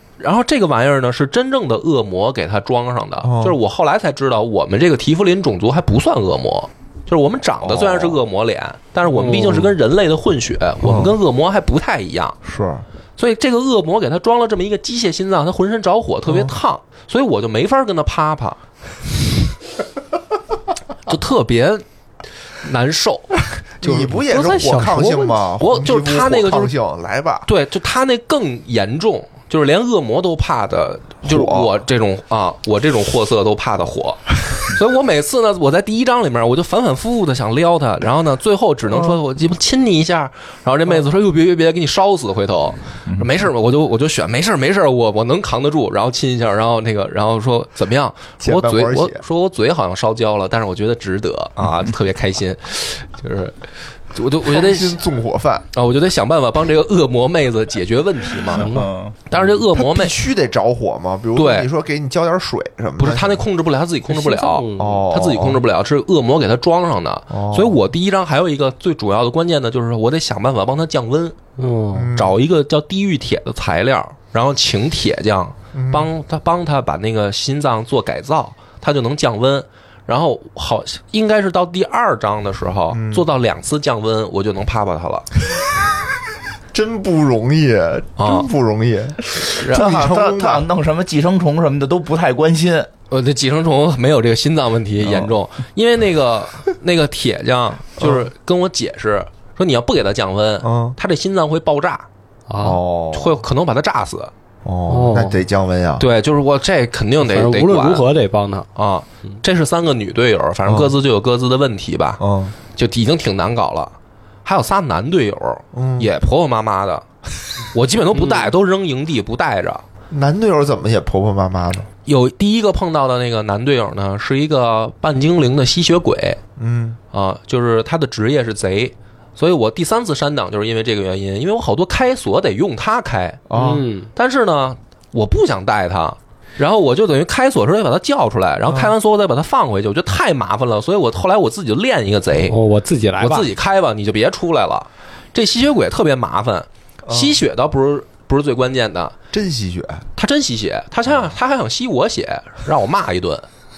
然后这个玩意儿呢，是真正的恶魔给他装上的。哦就是我后来才知道，我们这个提夫林种族还不算恶魔，就是我们长得虽然是恶魔脸，但是我们毕竟是跟人类的混血，哦我们跟恶魔还不太一样。是所以这个恶魔给他装了这么一个机械心脏，他浑身着火，特别烫，所以我就没法跟他啪啪，就特别难受。就是你不也我在是想火抗性吗？什么问题我红皮就是肤他那个就火是抗性，来吧，对，就他那更严重，就是连恶魔都怕的，就是火我这种啊，我这种货色都怕的火。 所以我每次呢，我在第一章里面，我就反反复复的想撩她，然后呢，最后只能嗯说我鸡巴亲你一下，然后这妹子说哟哎别别别，给你烧死回头，嗯说没事儿我就我就选没事儿没事儿，我我能扛得住，然后亲一下，然后那个然后说怎么样，前我半嘴管我血说我嘴好像烧焦了，但是我觉得值得啊，嗯特别开心，就是我就我觉得溏心纵火犯，啊，我就得想办法帮这个恶魔妹子解决问题嘛。嗯，当然，这恶魔妹必须得着火吗？比如说对你说给你浇点水什么的，不是她那控制不了，她自己控制不了，心脏哦，她自己控制不了，是恶魔给她装上的。哦所以我第一章还有一个最主要的关键呢，就是我得想办法帮她降温，嗯，嗯找一个叫地狱铁的材料，然后请铁匠嗯帮她帮她把那个心脏做改造，她就能降温。然后好，应该是到第二章的时候嗯做到两次降温，我就能啪啪她了。真不容易，啊真不 容易。他处他理成 功他吧弄什么寄生虫什么的都不太关心，呃，这寄生虫 没有这个心脏问题哦严重，因为那 个那个铁匠就是哦跟我解释说，你要不给他降温，嗯他这心脏会爆炸，啊，哦啊会可能把他炸死。哦，那得降温啊。对，就是我这肯定反得正得无论管如何得嗯哦帮他。啊，这是三个女队友，反正各自就有各自的问题吧，哦嗯，就已经挺难搞了。还有仨男队友嗯也婆婆妈妈 的，我基本都不带，嗯都扔营地不带着。男队友怎么也婆婆妈妈的？有第一个碰到的那个男队友呢，是一个半精灵的吸血鬼，嗯啊，就是他的职业是贼，所以我第三次删档就是因为这个原因，因为我好多开锁得用他开，啊，嗯，但是呢，我不想带他。然后我就等于开锁时候得把他叫出来，然后开完锁我再把他放回去，我觉得太麻烦了，所以我后来我自己就练一个贼，哦，我自己来我吧，自己开吧，你就别出来了。这吸血鬼特别麻烦，吸血倒不是不是最关键的，真吸血，他真吸血，他想嗯他还想吸我血，让我骂一顿，